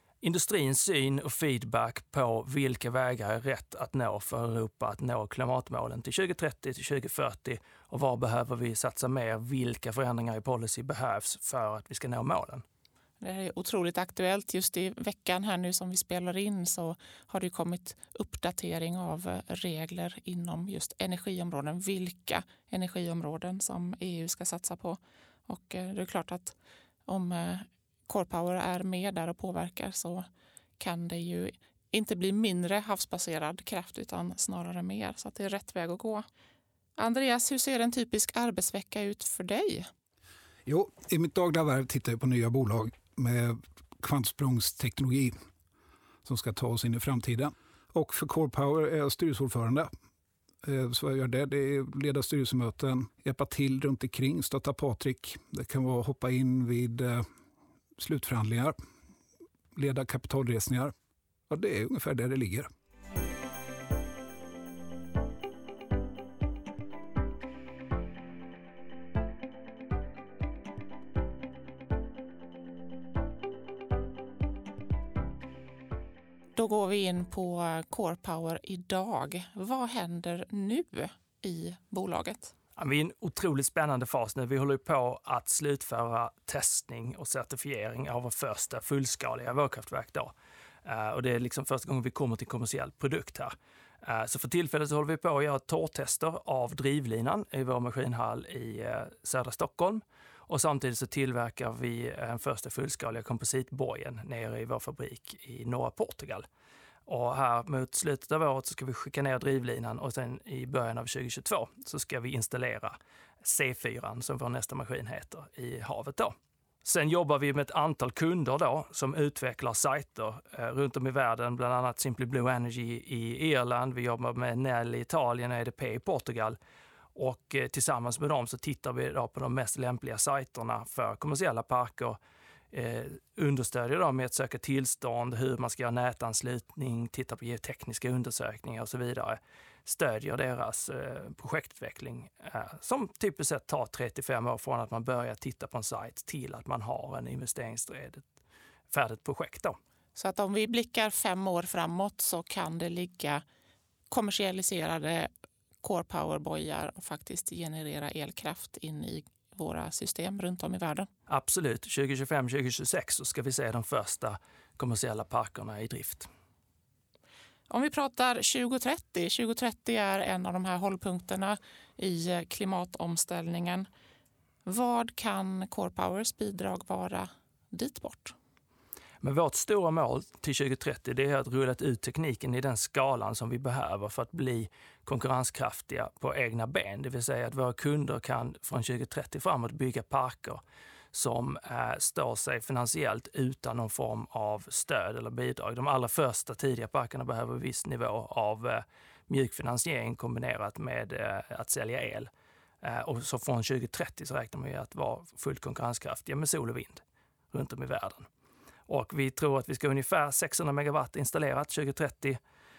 industrins syn och feedback på vilka vägar är rätt att nå för Europa att nå klimatmålen till 2030 till 2040 och var behöver vi satsa mer? Vilka förändringar i policy behövs för att vi ska nå målen? Det är otroligt aktuellt. Just i veckan här nu som vi spelar in så har det kommit uppdatering av eh, regler inom just energiområden. Vilka energiområden som EU ska satsa på. Och eh, det är klart att om CorePower Core Power är med där och påverkar så kan det ju inte bli mindre havsbaserad kraft utan snarare mer. Så det är rätt väg att gå. Andreas, hur ser en typisk arbetsvecka ut för dig? Jo, I mitt dagliga värv tittar jag på nya bolag med kvantsprångsteknologi som ska ta oss in i framtiden. Och för Core Power är jag styrelseordförande. Eh, så jag gör det. Det är leda styrelsemöten, hjälpa till runt omkring, stötta Patrik. Det kan vara att hoppa in vid eh, slutförhandlingar, leda kapitalresningar. Ja, det är ungefär där det ligger. Då går vi in på Core Power idag. Vad händer nu? i bolaget? Vi är i en otroligt spännande fas nu. Vi håller på att slutföra testning och certifiering av vår första fullskaliga vågkraftverk. Då. Eh, och det är liksom första gången vi kommer till kommersiell produkt här. Eh, så för tillfället så håller vi på att göra torrtester av drivlinan i vår maskinhall i eh, södra Stockholm. Och samtidigt så tillverkar vi den första fullskaliga kompositbojen nere i vår fabrik i norra Portugal. Och här mot slutet av året så ska vi skicka ner drivlinan och sen i början av 2022 så ska vi installera C4 som vår nästa maskin heter i havet då. Sen jobbar vi med ett antal kunder då som utvecklar sajter eh, runt om i världen, bland annat Simply Blue Energy i Irland. Vi jobbar med Nell i Italien och EDP i Portugal. Och eh, tillsammans med dem så tittar vi då på de mest lämpliga sajterna för kommersiella parker eh, understödjer dem med att söka tillstånd, hur man ska göra nätanslutning, titta på geotekniska undersökningar och så vidare. Stödjer deras eh, projektutveckling eh, som typiskt sett tar 35 år från att man börjar titta på en sajt till att man har en investeringsfärdigt färdigt projekt. Då. Så att om vi blickar fem år framåt så kan det ligga kommersialiserade Core Power-bojar och faktiskt generera elkraft in i våra system runt om i världen. Absolut. 2025-2026 så ska vi se de första kommersiella parkerna i drift. Om vi pratar 2030. 2030 är en av de här hållpunkterna i klimatomställningen. Vad kan Core Powers bidrag vara dit bort? Men vårt stora mål till 2030 det är att rulla ut tekniken i den skalan som vi behöver för att bli konkurrenskraftiga på egna ben. Det vill säga att våra kunder kan från 2030 framåt bygga parker som eh, står sig finansiellt utan någon form av stöd eller bidrag. De allra första tidiga parkerna behöver en viss nivå av eh, mjuk finansiering kombinerat med eh, att sälja el. Eh, och så från 2030 så räknar man med att vara fullt konkurrenskraftiga med sol och vind runt om i världen. Och vi tror att vi ska ha ungefär 600 megawatt installerat 2030.